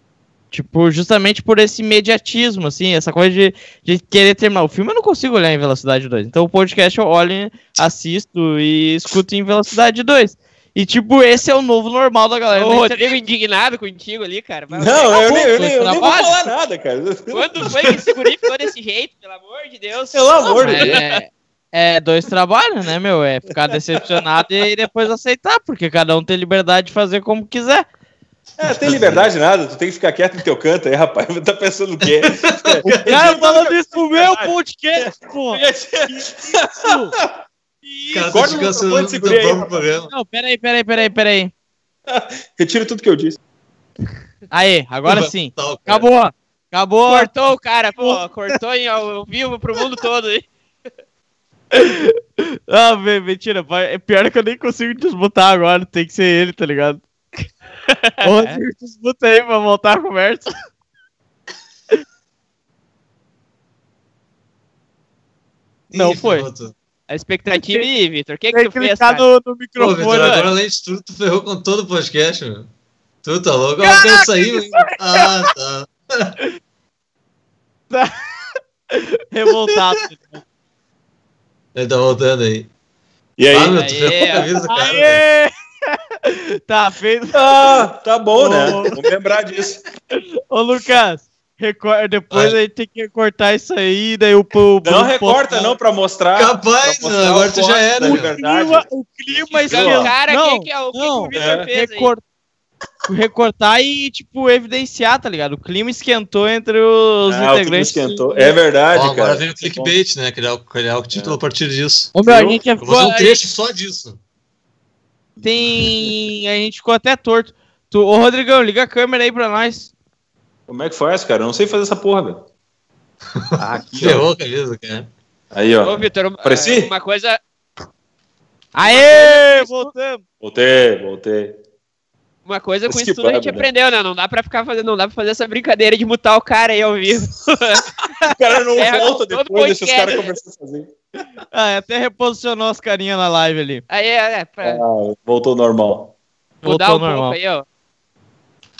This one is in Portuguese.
Tipo, justamente por esse imediatismo, assim, essa coisa de, de querer terminar. O filme eu não consigo olhar em velocidade 2. Então o podcast eu olho, assisto e escuto em velocidade 2. E, tipo, esse é o novo normal da galera. O Rodrigo indignado contigo ali, cara. Vai, não, eu, nem, eu, nem, eu nem vou falar nada, cara. Quando foi que esse guri ficou desse jeito, pelo amor de Deus? Pelo amor de Deus. É, é dois trabalhos, né, meu? É ficar decepcionado e depois aceitar, porque cada um tem liberdade de fazer como quiser. É, tem liberdade nada, tu tem que ficar quieto no teu canto aí, rapaz. Tá pensando o quê? o cara falando isso no meu podcast, pô. Isso. Cara, tá descansando do próprio programa. Não, peraí, peraí, peraí, peraí. Retiro tudo que eu disse. Aí, agora sim. Acabou. Acabou. Cortou o cara, pô. Cortou em ao vivo pro mundo todo aí. Ah, mentira. É pior que eu nem consigo desmutar agora. Tem que ser ele, tá ligado? Ô, desmuta aí pra voltar a conversa. Não foi. A expectativa aí, Vitor. O que, que tu fez, cara? No, no microfone. Pô, Vitor, agora além de tudo, tu ferrou com todo o podcast, meu. Tu tá louco? Caraca, eu quero sair. Ah, tá. tá. Revoltado. Ele tá voltando aí. E aí? Ah, meu, tu ferrou com a camisa, cara. Aê! Tá feito. Ah, tá bom, né? Vamos lembrar disso. Ô, Lucas. Recor depois Ai. a gente tem que cortar isso aí, daí o, o Não recorta, não, pra mostrar. Capaz, pra mostrar agora tu já era. O clima, o clima esquentou. Cara, não, que, é o, não, que, o Victor é. fez Recort... Recortar e, tipo, evidenciar, tá ligado? O clima esquentou entre os ah, integrantes. O clima esquentou. É verdade, cara. Agora vem o clickbait, né? Criar, criar o título é. a partir disso. Ô, meu, a gente é fazer um trecho só disso. Tem. A gente ficou até torto. Tu... Ô, Rodrigão, liga a câmera aí pra nós. Como é que faz, cara? Eu não sei fazer essa porra, velho. Que Ferrou camisa, cara. Aí, ó. Ô, Vitor, Apareci? uma coisa. Aê! Voltamos! Voltei, voltei. Uma coisa com isso tudo a gente né? aprendeu, né? Não dá pra ficar fazendo, não dá pra fazer essa brincadeira de mutar o cara aí ao vivo. o cara não é, volta depois, deixa os caras conversando sozinhos. Ah, até reposicionou as carinhas na live ali. Aí, é, é pra... ah, voltou normal. Mudar voltou um normal. pouco aí, ó.